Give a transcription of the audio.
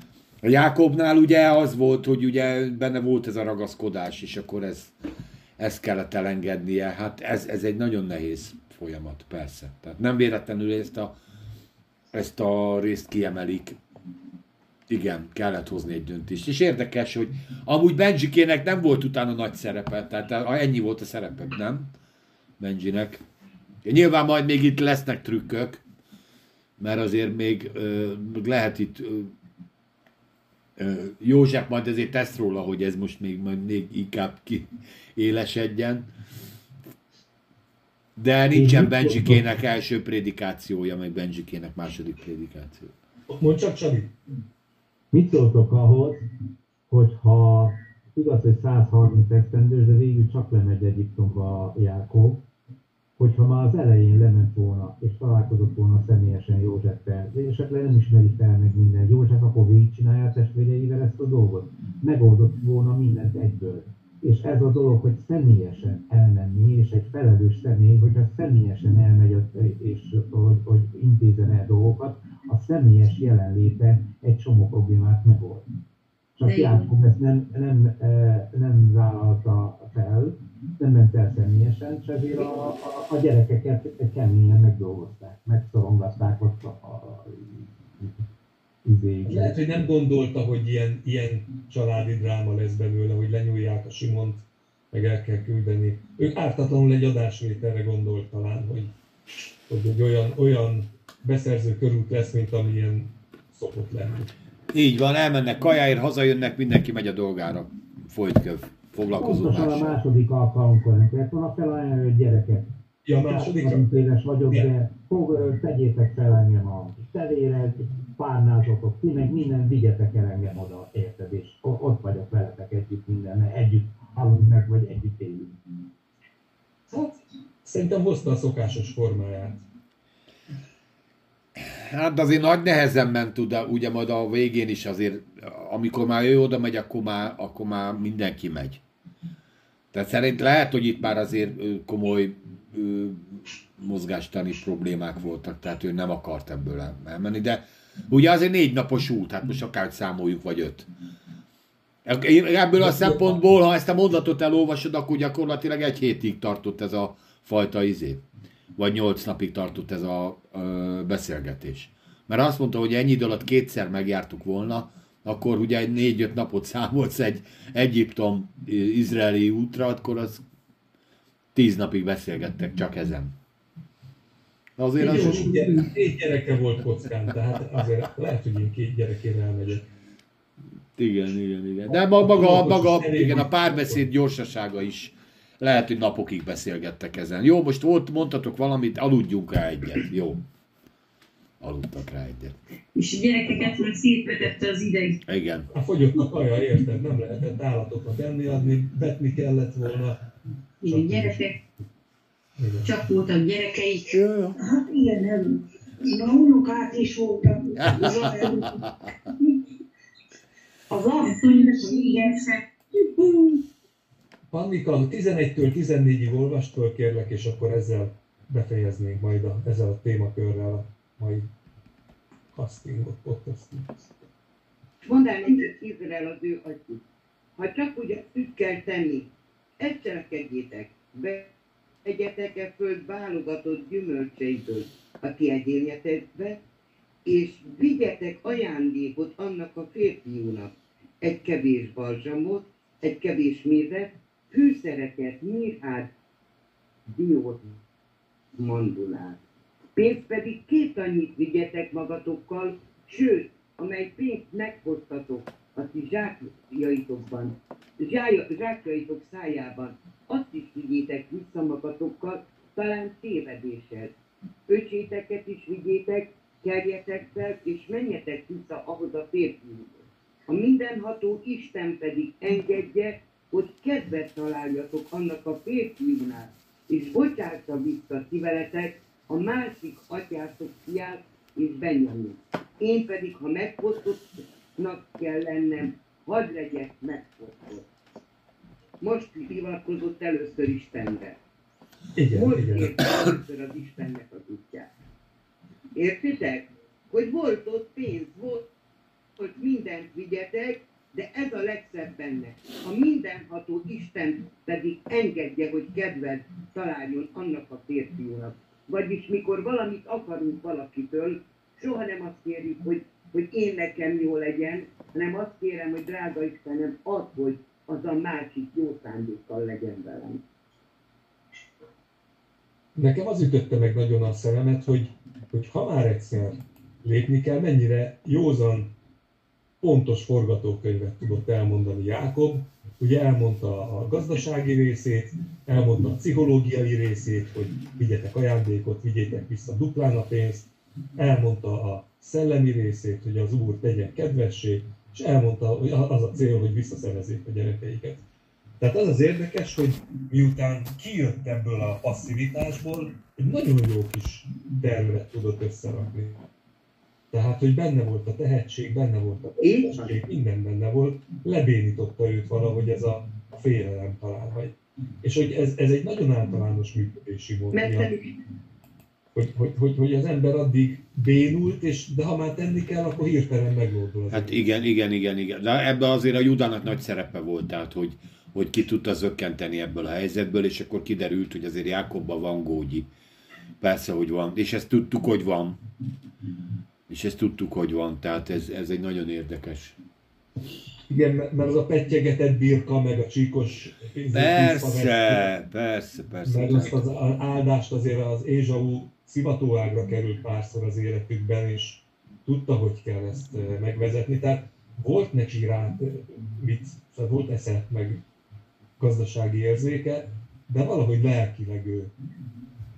A Jákobnál ugye az volt, hogy ugye benne volt ez a ragaszkodás, és akkor ez, ezt kellett elengednie. Hát ez, ez egy nagyon nehéz folyamat, persze. Tehát nem véletlenül ezt a, ezt a részt kiemelik. Igen, kellett hozni egy döntést. És érdekes, hogy amúgy Benjikének nem volt utána nagy szerepe, tehát ennyi volt a szerepe, nem? Benjinek. Nyilván majd még itt lesznek trükkök, mert azért még ö, lehet itt József majd ezért tesz róla, hogy ez most még, majd még inkább ki élesedjen. De nincsen Benjikének első prédikációja, meg Benjikének második prédikáció. Mondd csak, Csabi. Mit szóltok ahhoz, hogyha igaz, hogy 130 esztendős, de végül csak lemegy Egyiptomba Jákob, hogyha már az elején lement volna, és találkozott volna személyesen Józseffel, és esetleg nem ismeri fel meg minden. József akkor végigcsinálja a testvéreivel ezt a dolgot. Megoldott volna mindent egyből. És ez a dolog, hogy személyesen elmenni, és egy felelős személy, hogyha személyesen elmegy, és hogy, hogy intézen el dolgokat, a személyes jelenléte egy csomó problémát megold. Csak. Jákob ezt nem, nem, eh, nem vállalta fel, nem ment el személyesen, és ezért a, a, a gyerekeket keményen megdolgozták, megszorongatták ott a, a, a izéig. Lehet, hogy nem gondolta, hogy ilyen, ilyen családi dráma lesz belőle, hogy lenyúlják a Simont, meg el kell küldeni. Ő ártatlanul egy adásvételre gondolt talán, hogy, hogy egy olyan, olyan beszerző körút lesz, mint amilyen szokott lenni. Így van, elmennek kajáért, hazajönnek, mindenki megy a dolgára. Folyt köv. Foglalkozó Pontosan a második alkalomkor nem kellett volna felajánlani, hogy gyerekek, Ja, második, 30 éves vagyok, Igen. de fog, tegyétek fel engem a tevére, párnázatok ki, meg minden, vigyetek el engem oda, érted, és ott vagyok veletek együtt minden, mert együtt halunk meg, vagy együtt élünk. hát, szerintem hozta a szokásos formáját. Hát de azért nagy nehezen ment oda, ugye majd a végén is azért, amikor már ő oda megy, akkor már, akkor már mindenki megy. Tehát szerint lehet, hogy itt már azért komoly mozgástani problémák voltak, tehát ő nem akart ebből el- elmenni, de ugye azért négy napos út, hát most akár számoljuk, vagy öt. Ebből a szempontból, ha ezt a mondatot elolvasod, akkor gyakorlatilag egy hétig tartott ez a fajta izé. Vagy nyolc napig tartott ez a ö, beszélgetés. Mert azt mondta, hogy ennyi idő alatt kétszer megjártuk volna, akkor ugye egy négy-öt napot számolsz egy Egyiptom-izraeli útra, akkor az tíz napig beszélgettek csak ezen. Azért az... Négy gyere- négy gyereke volt kockán, tehát azért lehet, hogy én két gyerekére elmegyek. Igen, igen, igen. De ma- maga, maga igen, a párbeszéd gyorsasága is lehet, hogy napokig beszélgettek ezen. Jó, most volt, mondtatok valamit, aludjunk rá egyet. Jó. Aludtak rá egyet. És a gyerekeket már szétvetette az ideg. Igen. A fogyott kaja, érted? Nem lehetett állatoknak enni adni, betni kellett volna. Igen, gyerekek, Igen. csak voltak gyerekeik. Hát ilyen nem. Na, unokák is voltak. Az asszonyos, igen. Pannika, 11-től 14-ig olvast föl, kérlek, és akkor ezzel befejeznénk majd a, ezzel a témakörrel a mai castingot, podcastingot. Mondd nekik Izrael az ő atyuk. Ha csak úgy úgy kell tenni, ezt cselekedjétek, be egyetek e föld válogatott gyümölcseiből, a ti egyényetekbe, és vigyetek ajándékot annak a férfiúnak. Egy kevés balzsamot, egy kevés mézet, fűszereket, mirhát, diót, mandulát. Pénzt pedig két annyit vigyetek magatokkal, sőt, amely pénzt meghoztatok a ti zsákjaitokban, zsája- zsákjaitok szájában, azt is vigyétek vissza magatokkal, talán tévedéssel. Öcséteket is vigyétek, kerjetek fel, és menjetek vissza ahhoz a férfihoz. A mindenható Isten pedig engedje, hogy kedvet találjatok annak a férfiúnál, és bocsássa vissza ti veletek a másik atyátok fiát és Benjamin. Én pedig, ha megfosztottnak kell lennem, hadd legyek megfosztott. Most hivatkozott először Istenre. Igen, Most igen. először az Istennek az útját. Értitek? Hogy volt ott pénz, volt, hogy mindent vigyetek, de ez a legszebb benne. A mindenható Isten pedig engedje, hogy kedved találjon annak a férfiúnak. Vagyis mikor valamit akarunk valakitől, soha nem azt kérjük, hogy, hogy én nekem jó legyen, hanem azt kérem, hogy drága Istenem, add, hogy az a másik jó szándékkal legyen velem. Nekem az ütötte meg nagyon a szememet, hogy, hogy ha már egyszer lépni kell, mennyire józan, pontos forgatókönyvet tudott elmondani Jákob. Ugye elmondta a gazdasági részét, elmondta a pszichológiai részét, hogy vigyetek ajándékot, vigyétek vissza duplán a pénzt, elmondta a szellemi részét, hogy az Úr tegyen kedvessé, és elmondta, hogy az a cél, hogy visszaszerezzék a gyerekeiket. Tehát az az érdekes, hogy miután kijött ebből a passzivitásból, egy nagyon jó kis tervet tudott összerakni. Tehát, hogy benne volt a tehetség, benne volt a tehetség, minden benne volt, lebénította őt valahogy ez a félelem talán. Vagy. És hogy ez, ez egy nagyon általános működési mód, Mert hogy, hogy, hogy, hogy, hogy az ember addig bénult, és de ha már tenni kell, akkor hirtelen megoldul Hát igen, igen, igen, igen. De ebben azért a Judának nagy szerepe volt, tehát hogy, hogy ki tudta zökkenteni ebből a helyzetből, és akkor kiderült, hogy azért Jákobban van gógyi. Persze, hogy van. És ezt tudtuk, hogy van. És ezt tudtuk, hogy van. Tehát ez, ez egy nagyon érdekes. Igen, mert az a pettyegetett birka, meg a csíkos Persze, persze, persze. Mert azt az áldást azért az Ézsau szivatóágra került párszor az életükben, és tudta, hogy kell ezt megvezetni. Tehát volt neki rá mit, tehát volt esze, meg gazdasági érzéke, de valahogy lelkileg ő,